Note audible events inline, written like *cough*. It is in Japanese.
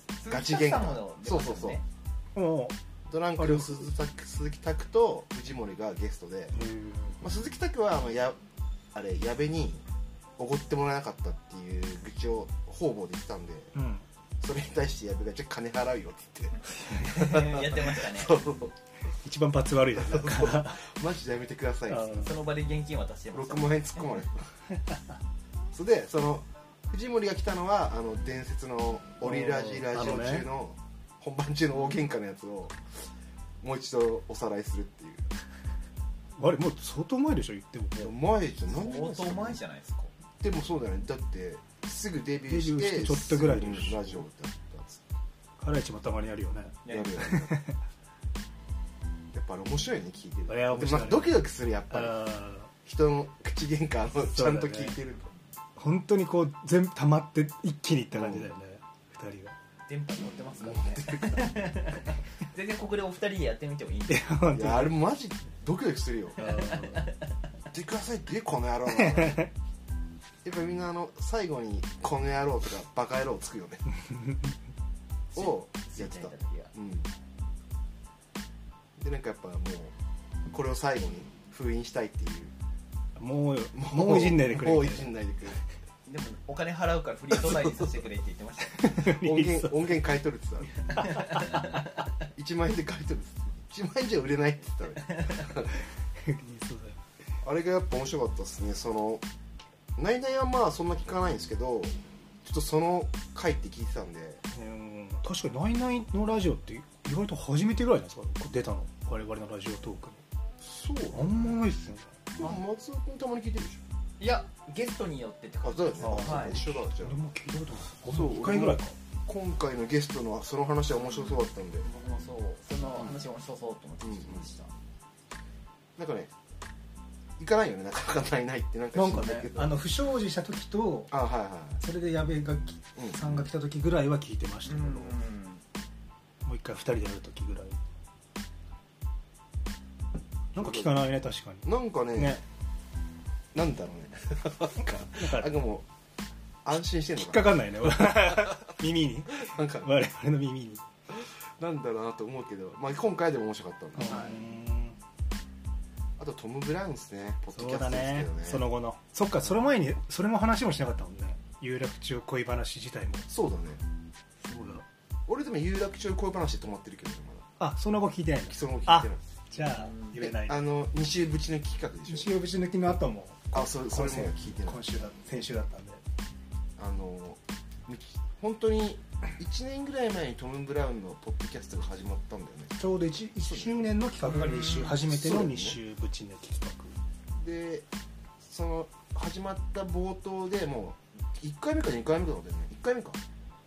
ガチ喧嘩鈴木拓さんも出ましたもんねそうそうそうおドランクの鈴木鈴木拓と藤森がゲストで、まあ、鈴木拓はあのやあれ矢部におごってもらえなかったっていう愚痴を方々で言ってたんでうんそれに対して矢部が「じゃあ金払うよ」っつってやってましたねそう *laughs* そう一番罰 *laughs* 悪いやつだからマジでやめてくださいっつってうんその場で現金渡してました6万円突っ込 *laughs* まれたそれでその藤森が来たのはあの伝説のオリラジラジオあの中ねの本番中の大喧嘩のやつをもう一度おさらいするっていうあれもう相当前でしょ言ってもいや前じゃ何年相当前じゃゃないですかでもそうだよねだってすぐデビューしてデビューしてちょっとぐらいですぐラジオだったっつっハライチもたまにやるよねてねやるよね *laughs* やっぱあれ面白いね聞いてるあれは面で白いまあドキドキするやっぱりあ人の口喧嘩のちゃんとそうだ聞ねいてるー本当にこう全部溜まって一気にいった感じだよね二人が電波に乗ってますからね *laughs* 全然ここでお二人でやってみてもいいんいでや本い当にやあれマジドキドキするよあーやってくださいってこの *laughs* 野郎やっぱみんなあの最後に「この野郎」とか「バカ野郎」つくよ *laughs* ねをやってたうんでなんかやっぱもうこれを最後に封印したいっていうもうもういじんないでくれもういじんないでくれでもお金払うからフリー素材にさせてくれって言ってました音源音源買い取るって言ったら1万円で買い取るって言って1万円じゃ売れないって言ったらそうだよあれがやっぱ面白かったですねその「ナイナイ」はまあそんな聞かないんですけどちょっとその回って聞いてたんでうん確かに「ナイナイ」のラジオって意外と初めてぐらいじゃないですか出たの我々のラジオトークにそうあんまないっすねでも松尾君たまに聞いてるでしいやゲストによってってょこあとそうだですよね、はい一緒だじゃ俺あも聞いたことないそう1回ぐらいか今回のゲストのその話は面白そうだったんで僕もそうその話面白そうと思って聞きました、なんかね行かないよねなかなかないないってなんかなんか知んないけねどあの不祥事した時とあはいはいそれで矢部がきうんさんが来た時ぐらいは聞いてましたけど、もんう一回2人でやる時ぐらいなんか聞かないね確かなんかねにねなんだろうねだかなんらかもう安心してんの引っかなかかんないね *laughs* 耳になんか我々の耳になんだろうなと思うけど、まあ、今回でも面白かったんだ、はいうんあとトム・ブラウンですねポッドそキャうストだですけねどねその後のそっかその前にそれも話もしなかったもんね有楽町恋話自体もそうだねそうだ俺でも有楽町恋話で止まってるけどねまだあその後聞いてないんで基す礎の聞いてないじゃあ言えないあの二週ぶちの企画でし日曜日抜きの後もょあそれそれも聞いてない今週だ先週だったんであのみ本当に1年ぐらい前にトム・ブラウンのポッドキャストが始まったんだよねちょうど 1, 周年の企画が2週うん初めてのそうね2週ぶち抜き企でその始まった冒頭でもう1回目か2回目かだったよね1回目か